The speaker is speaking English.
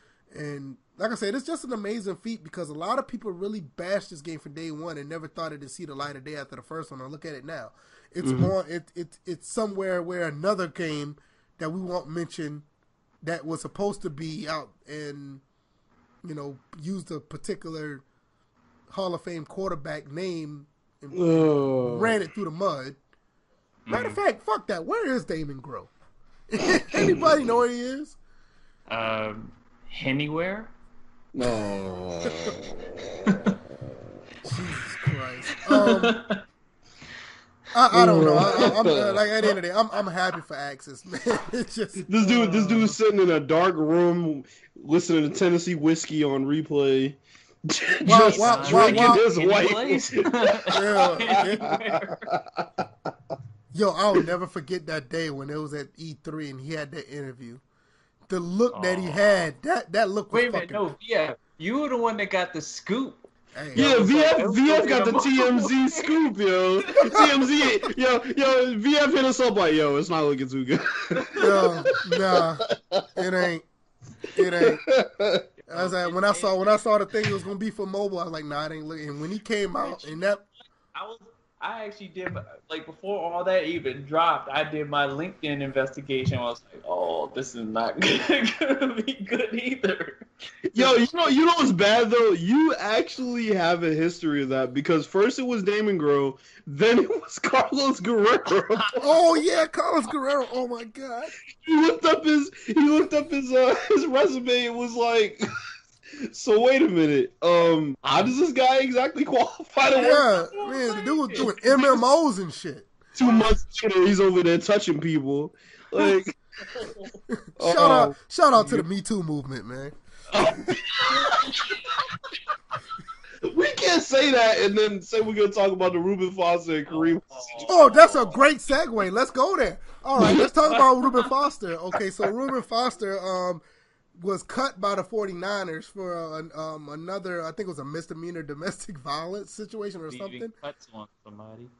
and like I said, it's just an amazing feat because a lot of people really bashed this game from day one and never thought it'd see the light of day after the first one. And look at it now, it's mm-hmm. more it, it it's somewhere where another game that we won't mention that was supposed to be out and you know used a particular Hall of Fame quarterback name and Ugh. ran it through the mud. Matter of fact, fuck that. Where is Damon Grow? Anybody know where he is? Um, anywhere? No. Jesus Christ. Um, I, I don't know. I, I, I'm uh, like at the end of the day, I'm I'm happy for Axis, man. It's just This dude, this dude's sitting in a dark room, listening to Tennessee whiskey on replay, just Wow, wow, drinking wow, wow. his Any white. place? Yeah. Anywhere. yo. I'll never forget that day when it was at E3 and he had that interview. The look that he had, that that look was Wait a minute, no, yeah, you were the one that got the scoop. Hey, Yeah, VF, like, VF got the gonna TMZ scoop, yo. TMZ, yo, yo, VF hit us up like, yo, it's not looking too good. yo, nah, it ain't. It ain't. I was like, when I saw when I saw the thing it was gonna be for mobile, I was like, nah, it ain't looking. And when he came out, and that I was, I actually did my- like before all that even dropped. I did my LinkedIn investigation. I was like, oh, this is not gonna be good either. Yo, you know, you know what's bad though? You actually have a history of that because first it was Damon Grow, then it was Carlos Guerrero. Oh yeah, Carlos Guerrero. Oh my god. he looked up his he looked up his uh his resume It was like so wait a minute um how does this guy exactly qualify to work Yeah, man, the dude was doing MMOs and shit. two months later he's over there touching people like Shout uh-oh. out, shout out to the Me Too movement, man. we can't say that and then say we're gonna talk about the Reuben Foster and Kareem Oh, that's a great segue. Let's go there. All right, let's talk about Reuben Foster. Okay, so Reuben Foster um, was cut by the 49ers for uh, um, another, I think it was a misdemeanor domestic violence situation or something. Cuts on somebody.